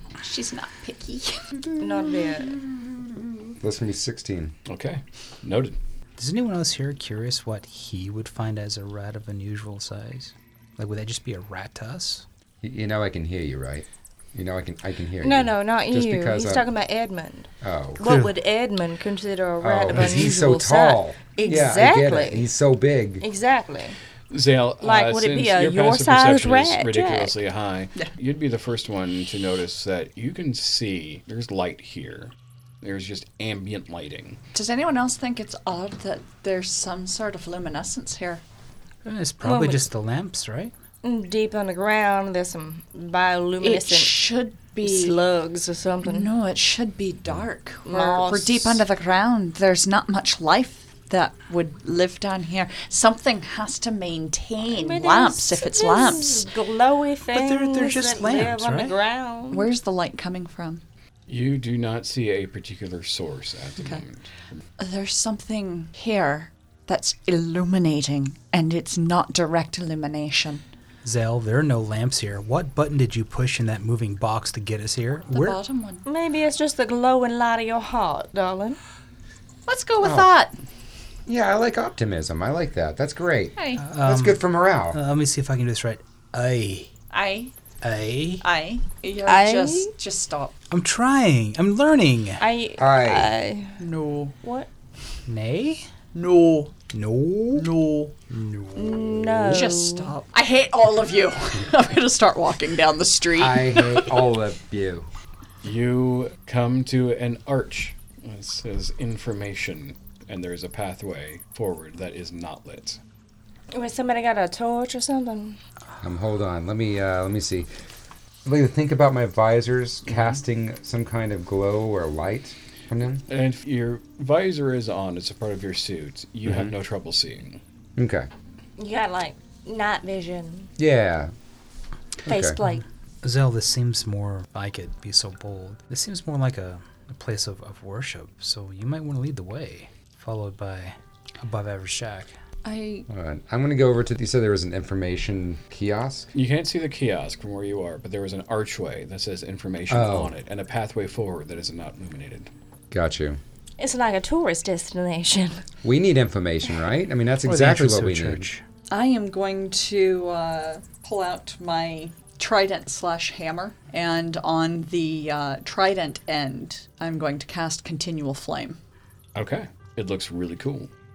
She's not picky. Not a bit. that's gonna be sixteen. Okay. Noted. is anyone else here curious what he would find as a rat of unusual size? Like, would that just be a rat to us? Y- You know I can hear you, right? You know I can I can hear No, you. no, not Just you. because He's I'm- talking about Edmund. Oh. Clearly. What would Edmund consider a rat Oh, of 'cause unusual he's so size? tall. Exactly. Yeah, I get it. He's so big. Exactly. Zale, Like, uh, would it be since a your, your passive size perception is rat, ridiculously high, you'd be the first one to notice that you can see there's light here. There's just ambient lighting. Does anyone else think it's odd that there's some sort of luminescence here? Eh, It's probably we- just the lamps, right? Mm, Deep underground, there's some It bioluminescent should be. slugs or something. No, it should be dark. We're, Moss. we're deep under the ground. There's not much life that would live down here. Something has to maintain But lamps there's if it's this lamps. Glowy things. they're- they're just that lamps, live right? underground. Where's the light coming from? You do not see a particular source at the Okay. moment. There's something here that's illuminating, and it's not direct illumination. Zell, there are no lamps here. What button did you push in that moving box to get us here? The Where? bottom one. Maybe it's just the glowing light of your heart, darling. Let's go with that. Yeah, I like optimism. I like that. That's great. Hey. that's good for morale. Uh, let me see if I can do this right. Aye. I, Aye. I, you're I- just, just stop. I'm trying. I'm learning. I. Aye. I- No, what? Nay? no, No. no. No. Just stop. I hate all of you. I'm gonna start walking down the street. I hate all of you. You come to an arch that says information, and there's a pathway forward that is not lit. Wait, somebody got a torch or something? Um, hold on. Let me uh, let me see. I'd like to think about my visors Mm-hmm. casting some kind of glow or light from them. And if your visor is on, it's a part of your suit, you have no trouble seeing. Okay. You got like night vision, Yeah. face Okay. plate. Zell, this seems more, if I could be so bold, this seems more like a, a place of, of worship, so you might want to lead the way, followed by above average Jack. I All right. I'm going to go over to. You said there was an information kiosk. You can't see the kiosk from where you are, but there is an archway that says information Oh. on it and a pathway forward that is not illuminated. Got you. It's like a tourist destination. We need information, right? I mean, that's Or the exactly entrance what to a we church. I am going to uh, pull out my trident slash hammer, and on the uh, trident end, I'm going to cast continual flame. Okay. It looks really cool.